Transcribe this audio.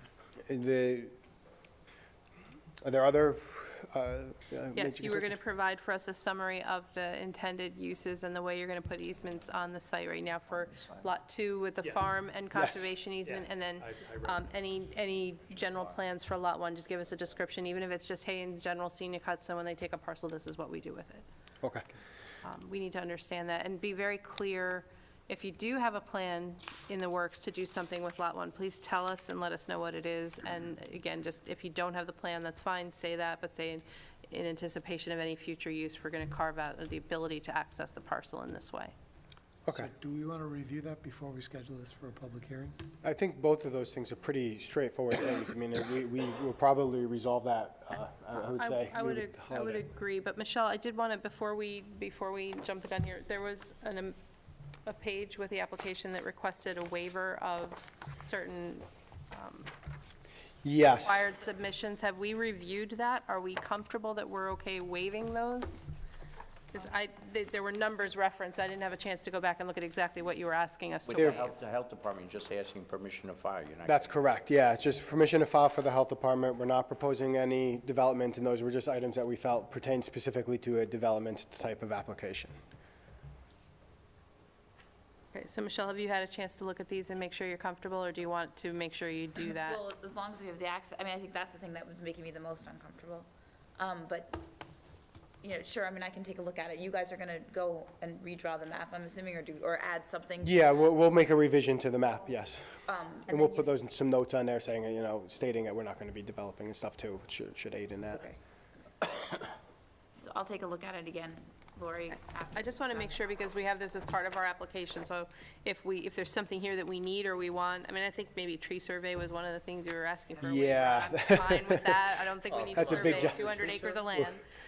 The, are there other? uh, uh, Yes, major you were concerns? going to provide for us a summary of the intended uses and the way you're going to put easements on the site right now for Lot 2 with the Yeah. farm and conservation easement, and then I- I read um, any, any general plans for Lot 1, just give us a description, even if it's just, hey, in general, senior cuts, so when they take a parcel, this is what we do with it. Okay, Um, We need to understand that and be very clear, if you do have a plan in the works to do something with Lot 1, please tell us and let us know what it is. And again, just if you don't have the plan, that's fine, say that, but say in- in anticipation of any future use, we're going to carve out the ability to access the parcel in this way. okay. So do we want to review that before we schedule this for a public hearing? I think both of those things are pretty straightforward things. I mean, we, we will probably resolve that, uh, I I would say. I would, near ag- the I would holiday. agree, but Michelle, I did want to, before we, before we jump the gun here, there was an, am- a page with the application that requested a waiver of certain Yes. required submissions, have we reviewed that? Are we comfortable that we're okay waiving those? Because I, th- there were numbers referenced, I didn't have a chance to go back and look at exactly what you were asking us to With waive. the health, the health department, you're just asking permission to fire, you're not. That's correct, yeah, it's just permission to file for the health department. We're not proposing any development, and those were just items that we felt pertained specifically to a development type of application. Okay, so Michelle, have you had a chance to look at these and make sure you're comfortable, or do you want to make sure you do that? Well, as long as we have the access, I mean, I think that's the thing that was making me the most uncomfortable. Um, But, you know, sure, I mean, I can take a look at it. You guys are going to go and redraw the map, I'm assuming, or do, or add something? Yeah, we'll, we'll make a revision to the map, yes. um, And and we'll then put you- those, some notes on there saying, you know, stating that we're not going to be developing and stuff too, which should- should aid in that. Okay. So I'll take a look at it again, Lori. after I just want to make sure, because we have this as part of our application, so if we, if there's something here that we need or we want, I mean, I think maybe tree survey was one of the things we were asking for. a waiver. Yeah. Oh, I'm fine with that, I don't think we need to That's a big survey job. 200 acres of land.